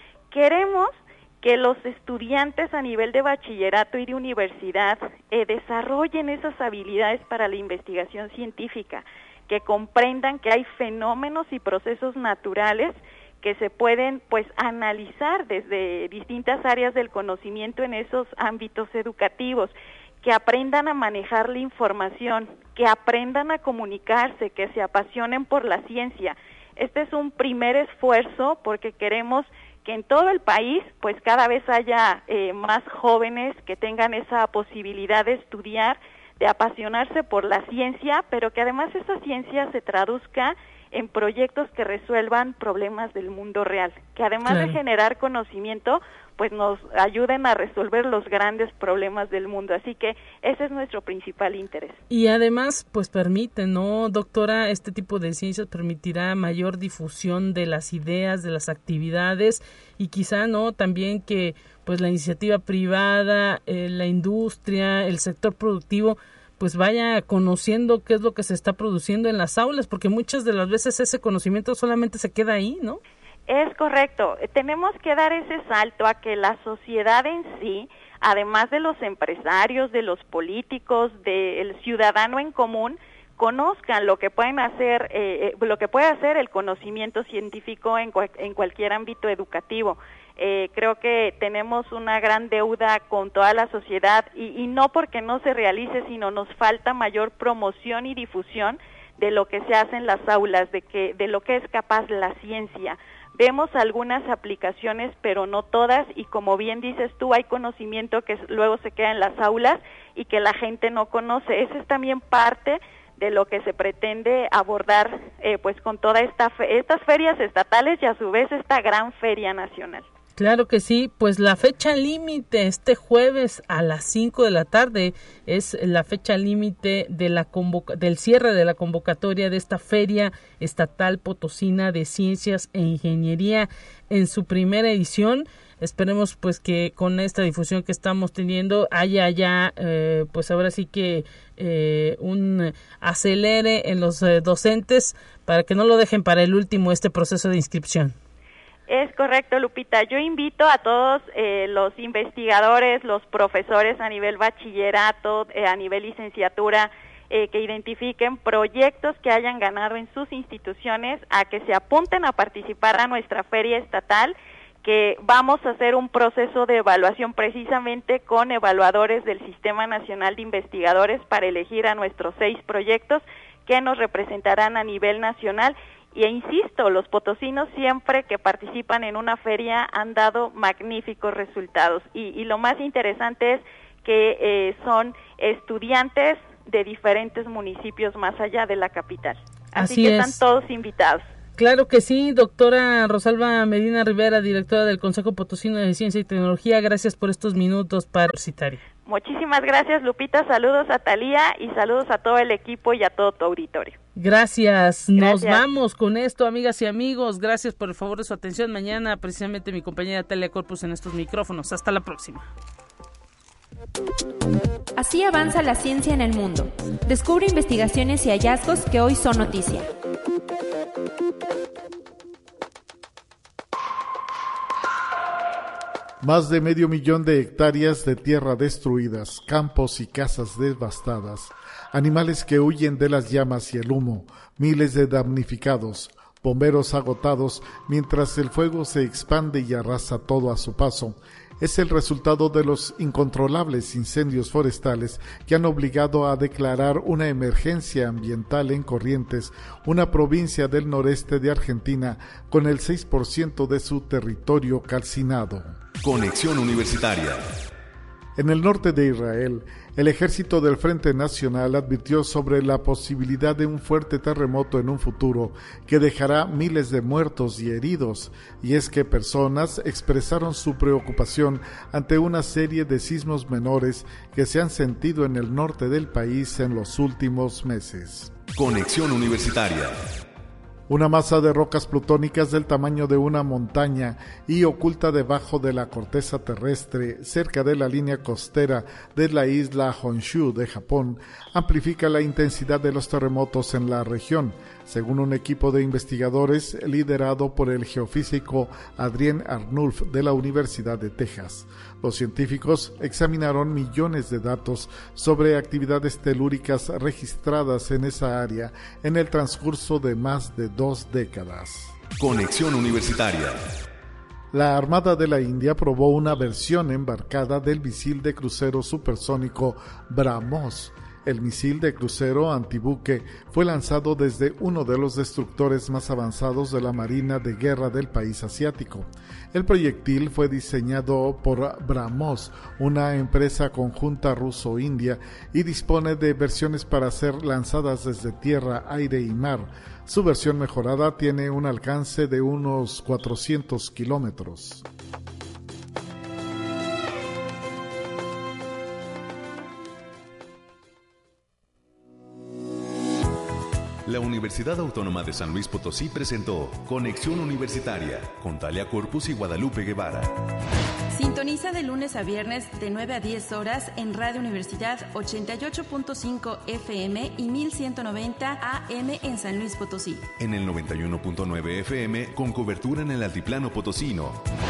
Queremos que los estudiantes a nivel de bachillerato y de universidad eh, desarrollen esas habilidades para la investigación científica, que comprendan que hay fenómenos y procesos naturales que se pueden pues analizar desde distintas áreas del conocimiento en esos ámbitos educativos, que aprendan a manejar la información, que aprendan a comunicarse, que se apasionen por la ciencia. Este es un primer esfuerzo porque queremos que en todo el país pues cada vez haya eh, más jóvenes que tengan esa posibilidad de estudiar, de apasionarse por la ciencia, pero que además esa ciencia se traduzca en proyectos que resuelvan problemas del mundo real, que además de generar conocimiento, pues nos ayuden a resolver los grandes problemas del mundo. Así que ese es nuestro principal interés. Y además, pues permite, ¿no, doctora? Este tipo de ciencias permitirá mayor difusión de las ideas, de las actividades y quizá, ¿no? También que pues la iniciativa privada, eh, la industria, el sector productivo, pues vaya conociendo qué es lo que se está produciendo en las aulas, porque muchas de las veces ese conocimiento solamente se queda ahí, ¿no? Es correcto. Tenemos que dar ese salto a que la sociedad en sí, además de los empresarios, de los políticos, del ciudadano en común, conozcan lo que pueden hacer, eh, eh, lo que puede hacer el conocimiento científico en, en cualquier ámbito educativo. Eh, creo que tenemos una gran deuda con toda la sociedad y, y, no porque no se realice, sino nos falta mayor promoción y difusión de lo que se hace en las aulas, de que de lo que es capaz la ciencia. Vemos algunas aplicaciones, pero no todas, y como bien dices tú, hay conocimiento que luego se queda en las aulas y que la gente no conoce. Esa es también parte de lo que se pretende abordar eh, pues con toda esta estas ferias estatales y a su vez esta gran feria nacional. Claro que sí, pues la fecha límite este jueves a las 5 de la tarde es la fecha límite de del cierre de la convocatoria de esta Feria Estatal Potosina de Ciencias e Ingeniería en su primera edición. Esperemos pues que con esta difusión que estamos teniendo haya ya eh, pues ahora sí que eh, un acelere en los eh, docentes para que no lo dejen para el último este proceso de inscripción. Es correcto, Lupita. Yo invito a todos eh, los investigadores, los profesores a nivel bachillerato, eh, a nivel licenciatura, eh, que identifiquen proyectos que hayan ganado en sus instituciones, a que se apunten a participar a nuestra feria estatal, que vamos a hacer un proceso de evaluación precisamente con evaluadores del Sistema Nacional de Investigadores para elegir a nuestros seis proyectos que nos representarán a nivel nacional y e insisto, los potosinos siempre que participan en una feria han dado magníficos resultados. Y, lo más interesante es que eh, son estudiantes de diferentes municipios más allá de la capital. Así, que están todos invitados. Claro que sí, doctora Rosalba Medina Rivera, directora del Consejo Potosino de Ciencia y Tecnología. Gracias por estos minutos para. Muchísimas gracias, Lupita. Saludos a Talía y saludos a todo el equipo y a todo tu auditorio. Gracias. Nos vamos con esto, amigas y amigos. Gracias por el favor de su atención. Mañana, precisamente, mi compañera Talia Corpus en estos micrófonos. Hasta la próxima. Así avanza la ciencia en el mundo. Descubre investigaciones y hallazgos que hoy son noticia. Más de medio millón de hectáreas de tierra destruidas, campos y casas devastadas, animales que huyen de las llamas y el humo, miles de damnificados, bomberos agotados mientras el fuego se expande y arrasa todo a su paso, es el resultado de los incontrolables incendios forestales que han obligado a declarar una emergencia ambiental en Corrientes, una provincia del noreste de Argentina con el 6% de su territorio calcinado. Conexión Universitaria. En el norte de Israel, el ejército del Frente Nacional advirtió sobre la posibilidad de un fuerte terremoto en un futuro que dejará miles de muertos y heridos, y es que personas expresaron su preocupación ante una serie de sismos menores que se han sentido en el norte del país en los últimos meses. Conexión Universitaria una masa de rocas plutónicas del tamaño de una montaña y oculta debajo de la corteza terrestre cerca de la línea costera de la isla Honshu de Japón amplifica la intensidad de los terremotos en la región, según un equipo de investigadores liderado por el geofísico Adrien Arnulf de la Universidad de Texas. Los científicos examinaron millones de datos sobre actividades telúricas registradas en esa área en el transcurso de más de dos décadas. Conexión Universitaria. La Armada de la India probó una versión embarcada del misil de crucero supersónico BrahMos el misil de crucero antibuque fue lanzado desde uno de los destructores más avanzados de la Marina de Guerra del país asiático. El proyectil fue diseñado por BrahMos, una empresa conjunta ruso-india, y dispone de versiones para ser lanzadas desde tierra, aire y mar. Su versión mejorada tiene un alcance de unos 400 kilómetros. La Universidad Autónoma de San Luis Potosí presentó Conexión Universitaria con Talia Corpus y Guadalupe Guevara. Sintoniza de lunes a viernes de 9 a 10 horas en Radio Universidad 88.5 FM y 1190 AM en San Luis Potosí. En el 91.9 FM con cobertura en el Altiplano Potosino